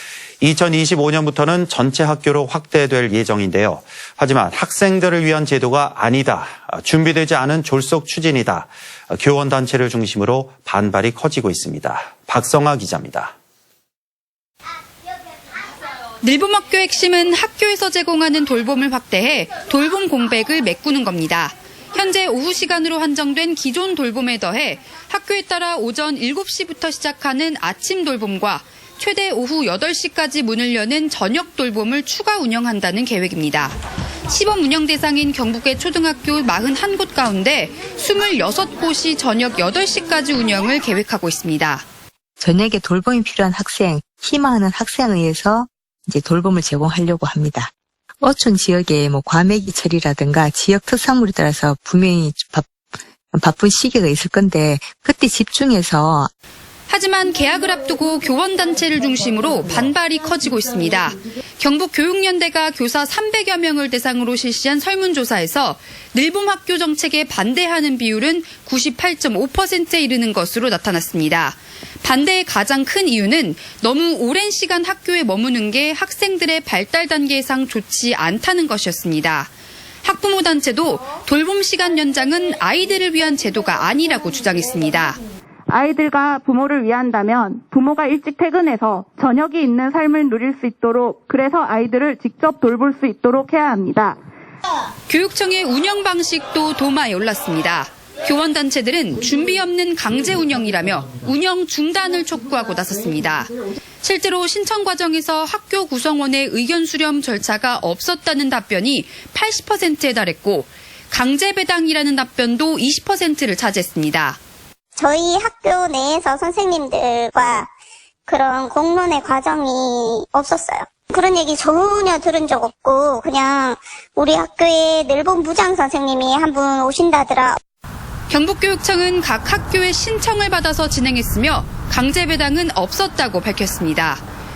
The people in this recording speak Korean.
2025년부터는 전체 학교로 확대될 예정인데요. 하지만 학생들을 위한 제도가 아니다. 준비되지 않은 졸속 추진이다. 교원단체를 중심으로 반발이 커지고 있습니다. 박성아 기자입니다. 늘봄학교 핵심은 학교에서 제공하는 돌봄을 확대해 돌봄 공백을 메꾸는 겁니다. 현재 오후 시간으로 한정된 기존 돌봄에 더해 학교에 따라 오전 7시부터 시작하는 아침 돌봄과 최대 오후 8시까지 문을 여는 저녁 돌봄을 추가 운영한다는 계획입니다. 시범 운영 대상인 경북의 초등학교 41곳 가운데 26곳이 저녁 8시까지 운영을 계획하고 있습니다. 저녁에 돌봄이 필요한 학생, 희망하는 학생에 의해서 이제 돌봄을 제공하려고 합니다. 어촌 지역의 뭐 과메기 처리라든가 지역 특산물에 따라서 분명히 바, 바쁜 시기가 있을 건데 그때 집중해서 하지만 개학을 앞두고 교원단체를 중심으로 반발이 커지고 있습니다. 경북교육연대가 교사 300여 명을 대상으로 실시한 설문조사에서 늘봄 학교 정책에 반대하는 비율은 98.5%에 이르는 것으로 나타났습니다. 반대의 가장 큰 이유는 너무 오랜 시간 학교에 머무는 게 학생들의 발달 단계상 좋지 않다는 것이었습니다. 학부모 단체도 돌봄 시간 연장은 아이들을 위한 제도가 아니라고 주장했습니다. 아이들과 부모를 위한다면 부모가 일찍 퇴근해서 저녁이 있는 삶을 누릴 수 있도록 그래서 아이들을 직접 돌볼 수 있도록 해야 합니다. 교육청의 운영 방식도 도마에 올랐습니다. 교원단체들은 준비 없는 강제 운영이라며 운영 중단을 촉구하고 나섰습니다. 실제로 신청 과정에서 학교 구성원의 의견 수렴 절차가 없었다는 답변이 80%에 달했고 강제 배당이라는 답변도 20%를 차지했습니다. 저희 학교 내에서 선생님들과 그런 공론의 과정이 없었어요. 그런 얘기 전혀 들은 적 없고 그냥 우리 학교에 늘본 부장 선생님이 한 분 오신다더라. 경북교육청은 각 학교의 신청을 받아서 진행했으며 강제 배당은 없었다고 밝혔습니다.